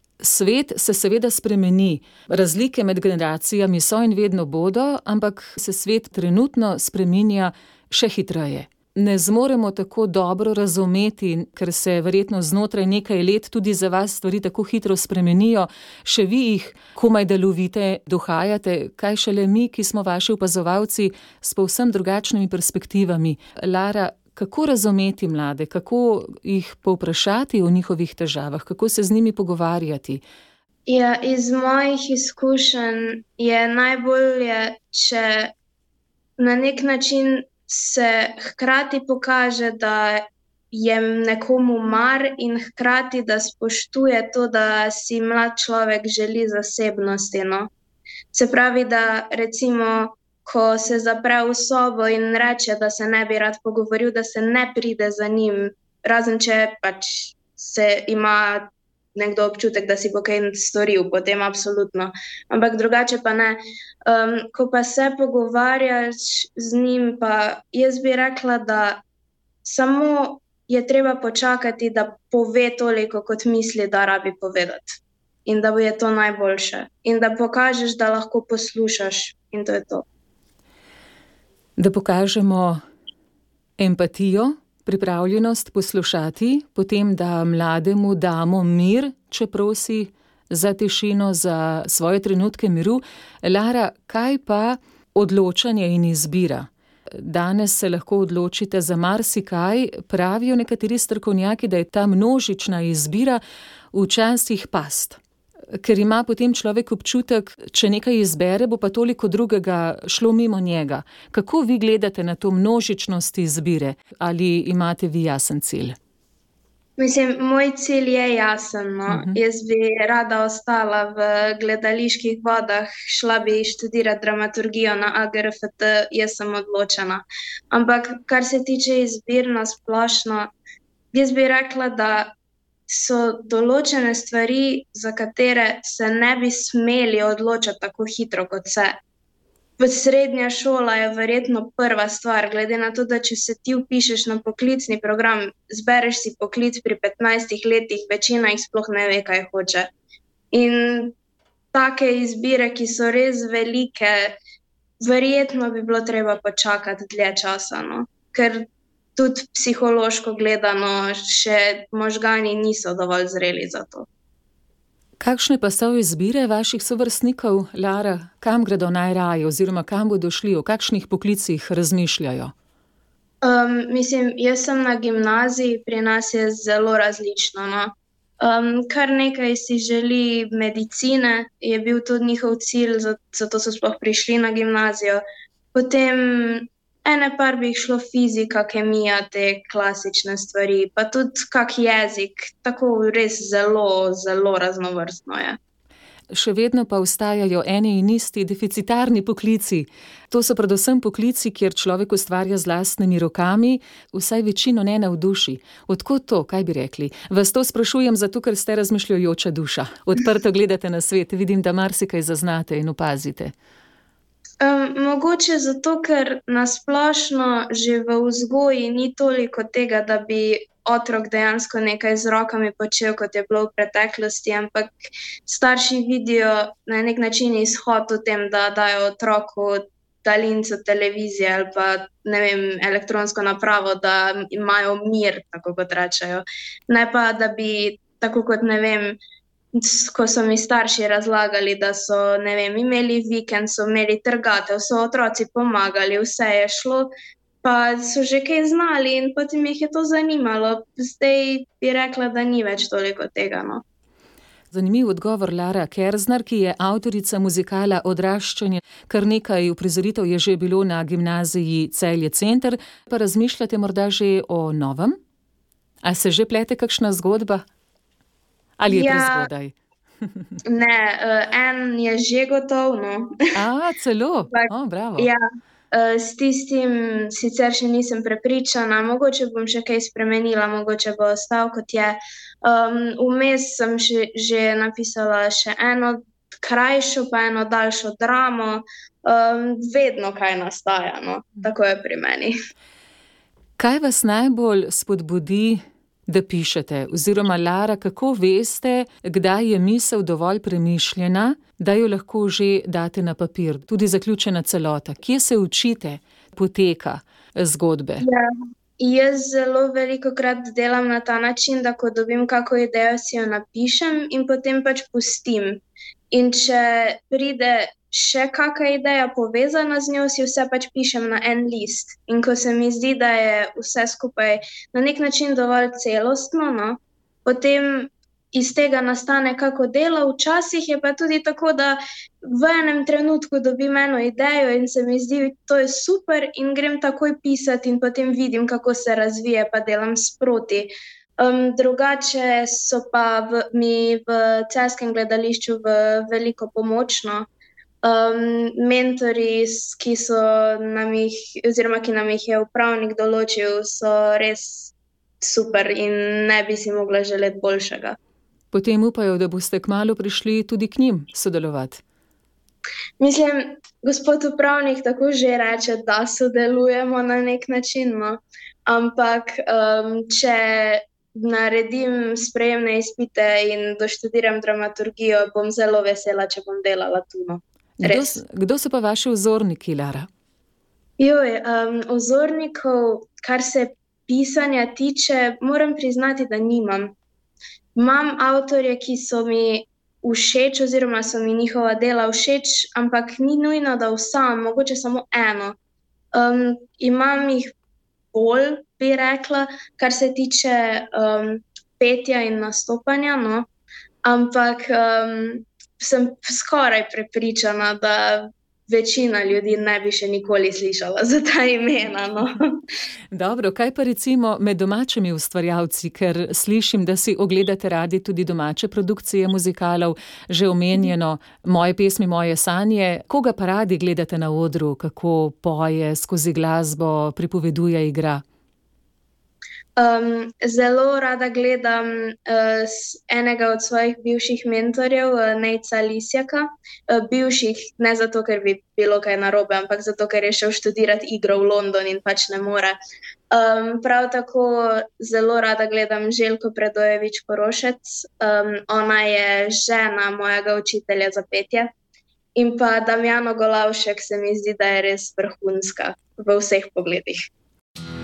Svet se seveda spremeni, razlike med generacijami so in vedno bodo, ampak se svet trenutno spreminja še hitreje. Ne zmoremo tako dobro razumeti, ker se verjetno znotraj nekaj let tudi za vas stvari tako hitro spremenijo, še vi jih komaj da lovite, dohajate, kaj šele mi, ki smo vaši opazovalci s povsem drugačnimi perspektivami. Lara, kako razumeti mlade, kako jih povprašati o njihovih težavah, kako se z njimi pogovarjati? Ja, iz mojih izkušenj je najbolje, če na nek način se hkrati pokaže, da je nekomu mar, in hkrati da spoštuje to, da si mlad človek želi zasebnosti. No? Se pravi, da recimo ko se zapre v sobo in reče, da se ne bi rad pogovoril, da se ne pride za njim, razen če pač se ima nekdo občutek, da si bo kaj storil, potem absolutno. Ampak drugače pa ne. Um, ko pa se pogovarjaš z njim, pa jaz bi rekla, da samo je treba počakati, da pove toliko, kot misli, da rabi povedati. In da bo je to najboljše. In da pokažeš, da lahko poslušaš, in to je to da pokažemo empatijo, pripravljenost poslušati, potem da mlademu damo mir, če prosi za tišino, za svoje trenutke miru. Lara, kaj pa odločanje in izbira? Danes se lahko odločite za marsikaj, pravijo nekateri strokovnjaki, da je ta množična izbira včasih past ker ima potem človek občutek, če nekaj izbere, bo pa toliko drugega šlo mimo njega. Kako vi gledate na to množičnost izbire? Ali imate vi jasen cilj? Mislim, moj cilj je jasen. No. Uh mhm. -huh. Jaz bi rada ostala v gledaliških vodah, šla bi študirati dramaturgijo na AGRFT, jaz sem odločena. Ampak, kar se tiče izbir na splošno, jaz bi rekla, da so določene stvari, za katere se ne bi smeli odločiti tako hitro kot se. Srednja šola je verjetno prva stvar, glede na to, da če se ti upišeš na poklicni program, zbereš si poklic pri 15 letih, večina jih sploh ne ve, kaj hoče. In take izbire, ki so res velike, verjetno bi bilo treba počakati dlje časa. No? Ker tudi psihološko gledano, še možgani niso dovolj zreli za to. Kakšne pa so izbire vaših sovrstnikov, Lara, kam gredo najraje, oziroma kam bodo šli, o kakšnih poklicih razmišljajo? Um, mislim, jaz sem na gimnaziji, pri nas je zelo različno. No? Um, kar nekaj si želi medicine, je bil tudi njihov cilj, zato so sploh prišli na gimnazijo. Potem ene par bi šlo fizika, kemija, te klasične stvari, pa tudi kak jezik, tako res zelo, zelo raznovrstno je. Še vedno pa ostajajo eni in isti deficitarni poklici. To so predvsem poklici, kjer človek ustvarja z lastnimi rokami, vsaj večino ne navduši. Odkud to, kaj bi rekli? Vas to sprašujem zato, ker ste razmišljajoča duša. Odprto gledate na svet, vidim, da marsikaj zaznate in opazite. Um, mogoče zato, ker nasplošno že v vzgoji ni toliko tega, da bi otrok dejansko nekaj z rokami počel, kot je bilo v preteklosti, ampak starši vidijo na nek način izhod v tem, da dajo otroku daljnico televizije ali pa vem, elektronsko napravo, da imajo mir, tako kot rečejo. Ne pa, da bi, tako kot ne vem. Ko so mi starši razlagali, da so vem, imeli vikend, so imeli trgate, so otroci pomagali, vse je šlo, pa so že kaj znali in potem jih je to zanimalo. Zdaj bi rekla, da ni več toliko tega. No. Zanimiv odgovor Lara Kerzner, ki je avtorica muzikala Odraščanje. Kar nekaj uprizoritev je že bilo na gimnaziji Celje Center, pa razmišljate morda že o novem? A se že plete kakšna zgodba? Ali je ja, prezgodaj? ne, uh, en je že gotov. No. A, celo. Oh, bravo. Ja. Uh, s tistim sicer še nisem prepričana, mogoče bom še kaj spremenila, mogoče bo ostal kot je. Um, vmes sem še, že napisala še eno krajšo, pa eno daljšo dramo, um, vedno kaj nastaja, no? tako je pri meni. Kaj vas najbolj spodbudi, da pišete? Oziroma, Lara, kako veste, kdaj je misel dovolj premišljena, da jo lahko že date na papir, tudi zaključena celota? Kje se učite, poteka zgodbe? Ja. Jaz zelo veliko krat delam na ta način, da ko dobim kakšno idejo, si jo napišem in potem pač pustim. In če pride še kakšna ideja povezana z njo, si vse pač pišem na en list. In ko se mi zdi, da je vse skupaj na nek način dovolj celostno, no, potem iz tega nastane kako delo, včasih je pa tudi tako, da v enem trenutku dobim eno idejo in se mi zdi, da je to super, in grem takoj pisati, in potem vidim, kako se razvije, pa delam sproti. Um, drugače so pa v, mi v celskem gledališču v veliko pomočno. Um, mentori, ki so nam jih, oziroma ki nam jih je upravnik določil, so res super in ne bi si mogla želeti boljšega potem upajo, da boste kmalo prišli tudi k njim sodelovati. Mislim, gospod upravnik tako že reče, da sodelujemo na nek način. No? Ampak, um, če naredim sprejemne izpite in doštudiram dramaturgijo, bom zelo vesela, če bom delala tu. No? Kdo, kdo so pa vaši vzorniki, Lara? Joj, um, vzornikov, kar se pisanja tiče, moram priznati, da nimam. Imam avtorje, ki so mi všeč, oziroma so mi njihova dela všeč, ampak ni nujno, da vsem, mogoče samo eno. Um, imam jih bolj, bi rekla, kar se tiče um, petja in nastopanja, no? ampak um, sem skoraj prepričana, da večina ljudi ne bi še nikoli slišala za ta imena. No. Dobro, kaj pa recimo med domačimi ustvarjalci, ker slišim, da si ogledate radi tudi domače produkcije muzikalov, že omenjeno moje pesmi, moje sanje. Koga pa radi gledate na odru, kako poje skozi glasbo, pripoveduje igra? Um, zelo rada gledam uh, enega od svojih bivših mentorjev, uh, Neca Lisjaka. Uh, bivših ne zato, ker bi bilo kaj narobe, ampak zato, ker je šel študirati igro v London in pač ne more. Um, prav tako zelo rada gledam Željko Predojevič Korošec. Um, ona je žena mojega učitelja za petje. In pa Damjano Golavšek se mi zdi, da je res vrhunska v vseh pogledih.